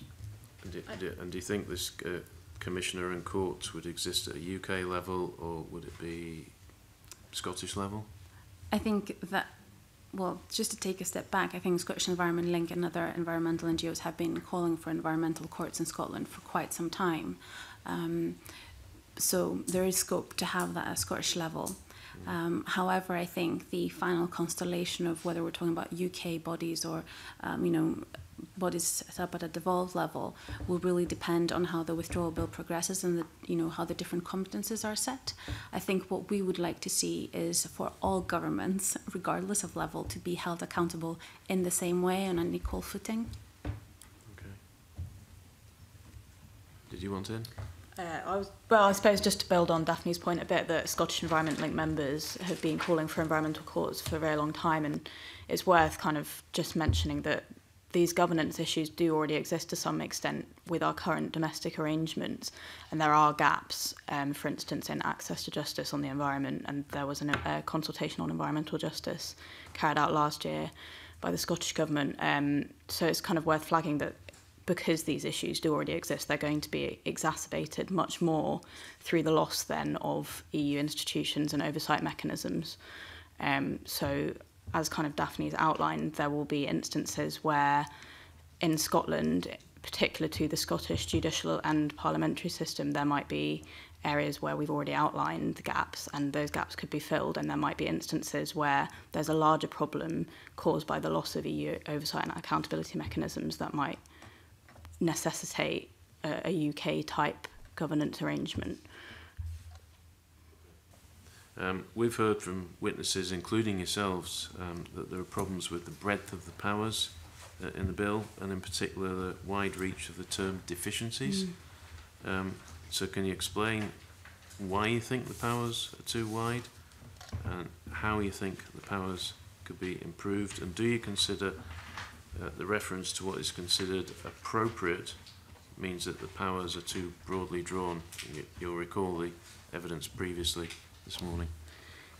And do, do, and do you think this uh, commissioner and courts would exist at a UK level or would it be Scottish level? I think that, well, just to take a step back, I think Scottish Environment Link and other environmental NGOs have been calling for environmental courts in Scotland for quite some time. Um, so there is scope to have that at Scottish level. Um, however, I think the final constellation of whether we're talking about UK bodies or, um, you know, bodies set up at a devolved level will really depend on how the withdrawal bill progresses and the, you know how the different competences are set. I think what we would like to see is for all governments, regardless of level, to be held accountable in the same way on an equal footing. Okay. Did you want in? Uh, I was, well, I suppose just to build on Daphne's point a bit, that Scottish Environment Link members have been calling for environmental courts for a very long time, and it's worth kind of just mentioning that these governance issues do already exist to some extent with our current domestic arrangements, and there are gaps, um, for instance, in access to justice on the environment, and there was an, a consultation on environmental justice carried out last year by the Scottish Government. Um, so it's kind of worth flagging that because these issues do already exist, they're going to be exacerbated much more through the loss then of EU institutions and oversight mechanisms. Um, so, as kind of Daphne's outlined, there will be instances where in Scotland, particular to the Scottish judicial and parliamentary system, there might be areas where we've already outlined the gaps and those gaps could be filled and there might be instances where there's a larger problem caused by the loss of EU oversight and accountability mechanisms that might necessitate a, a UK type governance arrangement. Um, we've heard from witnesses, including yourselves, um, that there are problems with the breadth of the powers uh, in the bill, and in particular the wide reach of the term deficiencies. Mm. Um, so can you explain why you think the powers are too wide, and how you think the powers could be improved, and do you consider uh, the reference to what is considered appropriate means that the powers are too broadly drawn. You'll recall the evidence previously this morning.